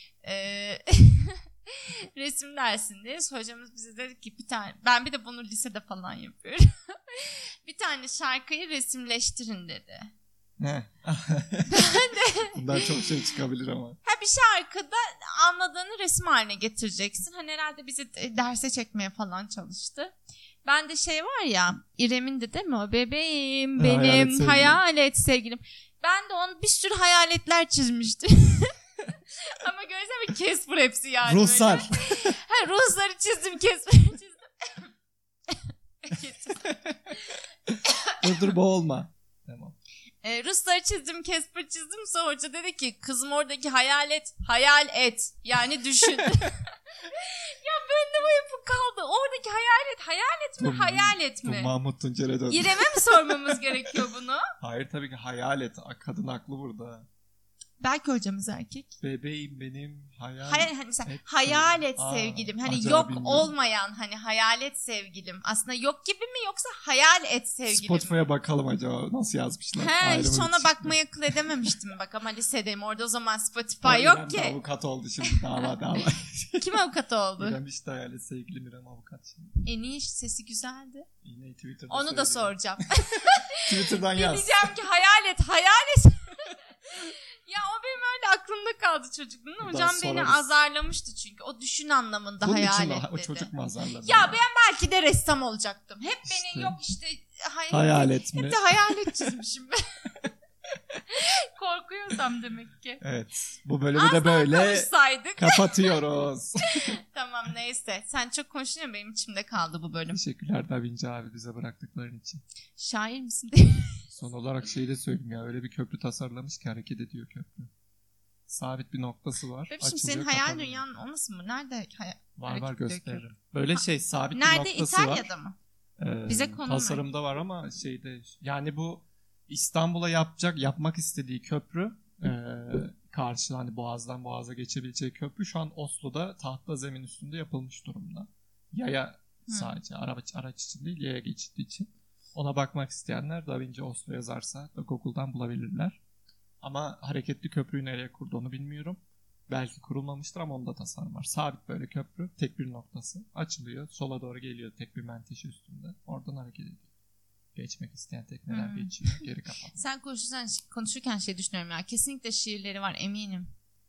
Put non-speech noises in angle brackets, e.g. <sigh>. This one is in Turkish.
Ee, <laughs> resim dersindeyiz. Hocamız bize dedi ki bir tane ben bir de bunu lisede falan yapıyorum. <laughs> bir tane şarkıyı resimleştirin dedi. Heh. <laughs> Bundan çok şey çıkabilir ama. Ha bir şarkıda anladığını resim haline getireceksin. Hani herhalde bizi e, derse çekmeye falan çalıştı. Ben de şey var ya İrem'in de değil mi o bebeğim Ha, benim hayalet hayalet, sevgilim. sevgilim. Ben de onun bir sürü hayaletler çizmiştim. <laughs> Ama görsene kes bu hepsi yani. böyle. Ruhsar. Ha Rusları çizdim kesmeyi çizdim. <laughs> Kestim. dur dur boğulma. Tamam. Ee, Rusları çizdim, Casper çizdim. Sonra hoca dedi ki kızım oradaki hayal et, hayal et. Yani <laughs> düşün. ya bende bu yapı kaldı. Oradaki hayal et, hayal etme, Bu- hayal Bu etme. Mahmut Tuncer'e döndü. İrem'e mi sormamız gerekiyor bunu? Hayır tabii ki hayal et. Kadın haklı burada. Belki hocamız erkek. Bebeğim benim hayal. Hayal, hani sen et- hayal et Aa, sevgilim. Hani acaba yok bilmiyorum. olmayan hani hayal et sevgilim. Aslında yok gibi mi yoksa hayal et sevgilim. Spotify'a bakalım acaba nasıl yazmışlar. He, hiç Ayrımın ona içinde. bakmayı akıl edememiştim bak ama lisedeyim orada o zaman Spotify Ay, İrem yok de ki. Avukat <laughs> oldu şimdi dava dava. Kim avukat oldu? İrem işte hayal et sevgilim İrem avukat. Şimdi en iyi E, sesi güzeldi. Yine Twitter'da Onu da söylüyor. <laughs> soracağım. Twitter'dan Bir yaz. diyeceğim ki hayal et hayal et. <laughs> ya o benim öyle aklımda kaldı çocukluğumda. Ben Hocam beni sorarız. azarlamıştı çünkü. O düşün anlamında Bunun hayal için et o dedi. çocuk mazarladı. Ya ben belki de ressam olacaktım. Hep İşte. beni yok işte hayal, Hayal etme. Hep de hayalet çizmişim ben. <laughs> Korkuyorsam demek ki. Evet. Bu bölümü Az de böyle Konuşsaydık. kapatıyoruz. <laughs> Tamam neyse. Sen çok konuştun ya benim içimde kaldı bu bölüm. Teşekkürler Da Vinci abi bize bıraktıkların için. Şair misin? <laughs> Son olarak şeyi de söyleyeyim ya. Öyle bir köprü tasarlamış ki hareket ediyor köprü. Sabit bir noktası var. Bebişim açılıyor, senin hayal kapanıyor. dünyanın o nasıl mı? Nerede? hayal- Var var hareket ediyor gösteririm. Böyle şey sabit Nerede? bir noktası var. İtalya'da mı? Ee, Bize konu ver. tasarımda var ama şeyde yani bu İstanbul'a yapacak yapmak istediği köprü e, karşı hani Boğaz'dan Boğaz'a geçebileceği köprü şu an Oslo'da tahta zemin üstünde yapılmış durumda. Yaya Hı. sadece araç araç için değil yaya geçittiği için. Ona bakmak isteyenler Da Vinci Oslo yazarsa da Google'dan bulabilirler. Ama hareketli köprüyü nereye kurdu onu bilmiyorum. Belki kurulmamıştır ama onda tasarım var. Sabit böyle köprü, tek bir noktası. Açılıyor, sola doğru geliyor tek bir menteşe üstünde. Oradan hareket ediyor. Geçmek isteyen tekneler Hmm. geçiyor, geri kapat. Sen konuşurken, konuşurken şey düşünüyorum ya. Kesinlikle şiirleri var eminim.